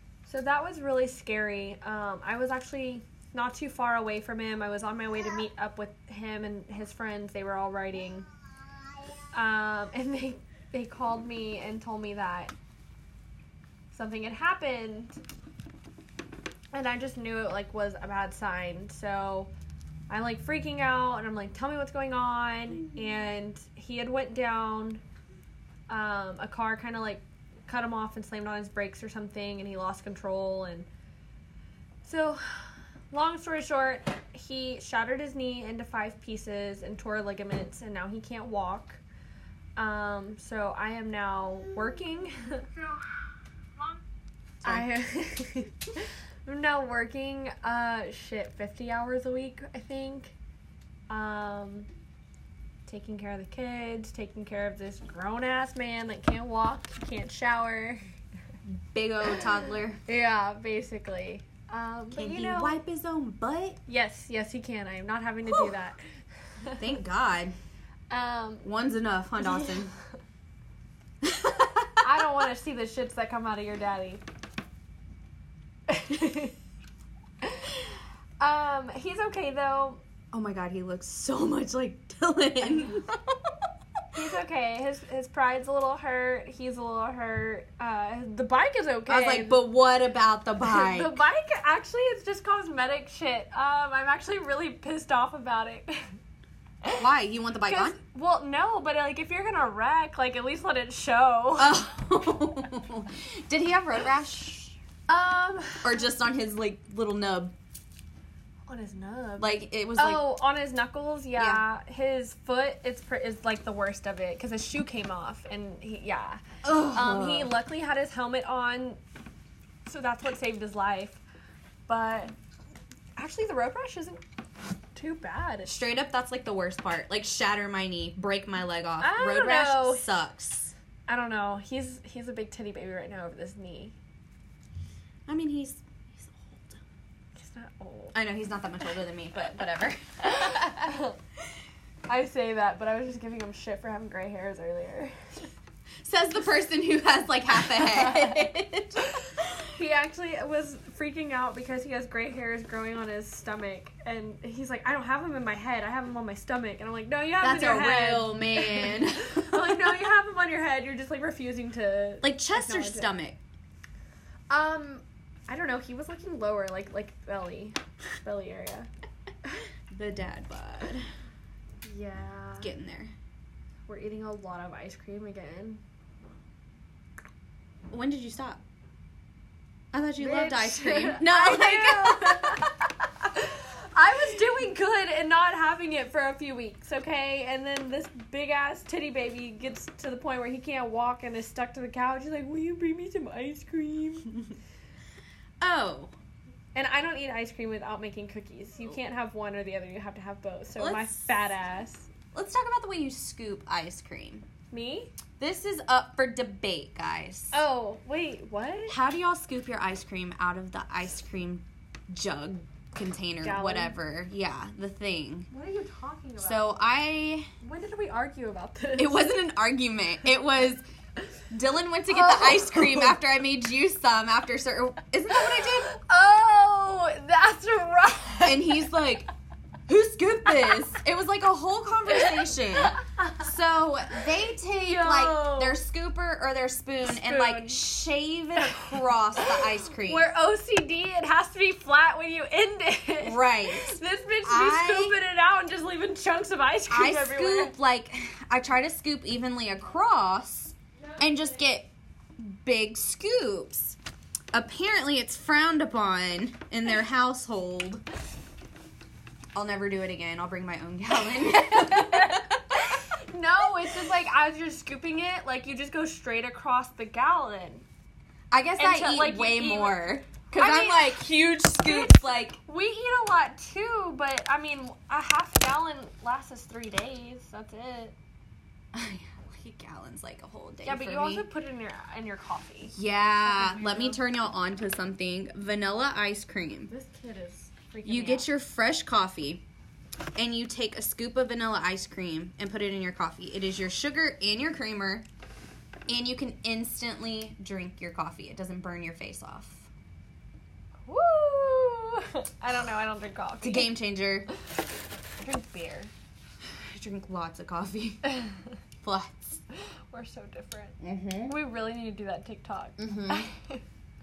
So that was really scary. Um, I was actually not too far away from him. I was on my way to meet up with him and his friends. They were all riding, um, and they they called me and told me that something had happened, and I just knew it like was a bad sign. So I'm like freaking out, and I'm like, "Tell me what's going on." And he had went down. Um, a car kind of like cut him off and slammed on his brakes or something, and he lost control and so, long story short, he shattered his knee into five pieces and tore ligaments, and now he can't walk. Um, so I am now working. So, long. I am now working. Uh, shit, fifty hours a week, I think. Um, taking care of the kids, taking care of this grown ass man that can't walk, can't shower. Big old toddler. Yeah, basically. Um, but Can you he know, wipe his own butt? Yes, yes, he can. I am not having to do Whew. that. Thank God. Um, One's enough, huh, Dawson? I don't want to see the shits that come out of your daddy. um, he's okay though. Oh my God, he looks so much like Dylan. He's okay. His his pride's a little hurt. He's a little hurt. Uh, the bike is okay. I was like, but what about the bike? the bike actually it's just cosmetic shit. Um, I'm actually really pissed off about it. Why? You want the bike 'Cause- on? well, no, but like if you're gonna wreck, like at least let it show. Uh, Oh. Did he have road rash? um, Or just on his like little nub? on his nub. Like it was like Oh, on his knuckles, yeah. His foot it's pr- is like the worst of it because his shoe came off, and he, yeah. Um, ugh. he luckily had his helmet on, so that's what saved his life. But actually, the road rash isn't too bad. It's, straight up that's like the worst part. Like shatter my knee, break my leg off. I road don't rash know. sucks. I don't know. He's he's a big titty baby right now over this knee. I mean he's he's old. He's not old. I know he's not that much older than me, but whatever. I say that, but I was just giving him shit for having gray hairs earlier. Says the person who has like half a head. He actually was freaking out because he has gray hairs growing on his stomach, and he's like, "I don't have them in my head. I have them on my stomach." And I'm like, "No, you have That's them in a your head." real man. I'm like, "No, you have them on your head. You're just like refusing to." Like Chester's Acknowledge it. stomach. Um, I don't know. He was looking lower, like like belly, belly area. The dad bod. Yeah. Getting there. We're eating a lot of ice cream again. When did you stop? I thought you loved Bitch. ice cream. No, I like do. I was doing good and not having it for a few weeks, okay? And then this big ass titty baby gets to the point where he can't walk and is stuck to the couch. He's like, Will you bring me some ice cream? Oh, And I don't eat ice cream without making cookies. You can't have one or the other, you have to have both. So my Let's- fat ass. let's talk about the way you scoop ice cream. Me? This is up for debate, guys. Oh, wait, what? How do y'all scoop your ice cream out of the ice cream jug container, Gallon? whatever? Yeah, the thing. What are you talking about? So I when did we argue about this? It wasn't an argument. It was Dylan went to get Oh. the ice cream after I made you some after certain. Isn't that what Oh, that's right. I did? And he's like, "Who scooped this?" It was like a whole conversation. So they take Yo. like their scooper or their spoon, and like shave it across the ice cream. Where OCD, it has to be flat when you end it. right. This bitch be I- scooping it out and just leaving chunks of ice cream I everywhere. scoop like I try to scoop evenly across and just get big scoops. Apparently it's frowned upon in their household. I'll never do it again. I'll bring my own gallon. No, it's just like as you're scooping it, like you just go straight across the gallon. I guess And I so, eat like, you way eat- more cuz I I'm mean- like huge scoops like We eat a lot too, but I mean, a half gallon lasts us three days. That's it. like a gallon's like a whole day Yeah, but for you me. also put it in your in your coffee. yeah, let me turn y'all on to something. Vanilla ice cream. This kid is freaking. You get your fresh coffee and you take a scoop of vanilla ice cream and put it in your coffee. It is your sugar and your creamer, and you can instantly drink your coffee. It doesn't burn your face off. Woo! I don't know. I don't drink coffee. It's a game changer. I drink beer. I drink lots of coffee. Lots. We're so different. Mm-hmm. We really need to do that TikTok. Mhm.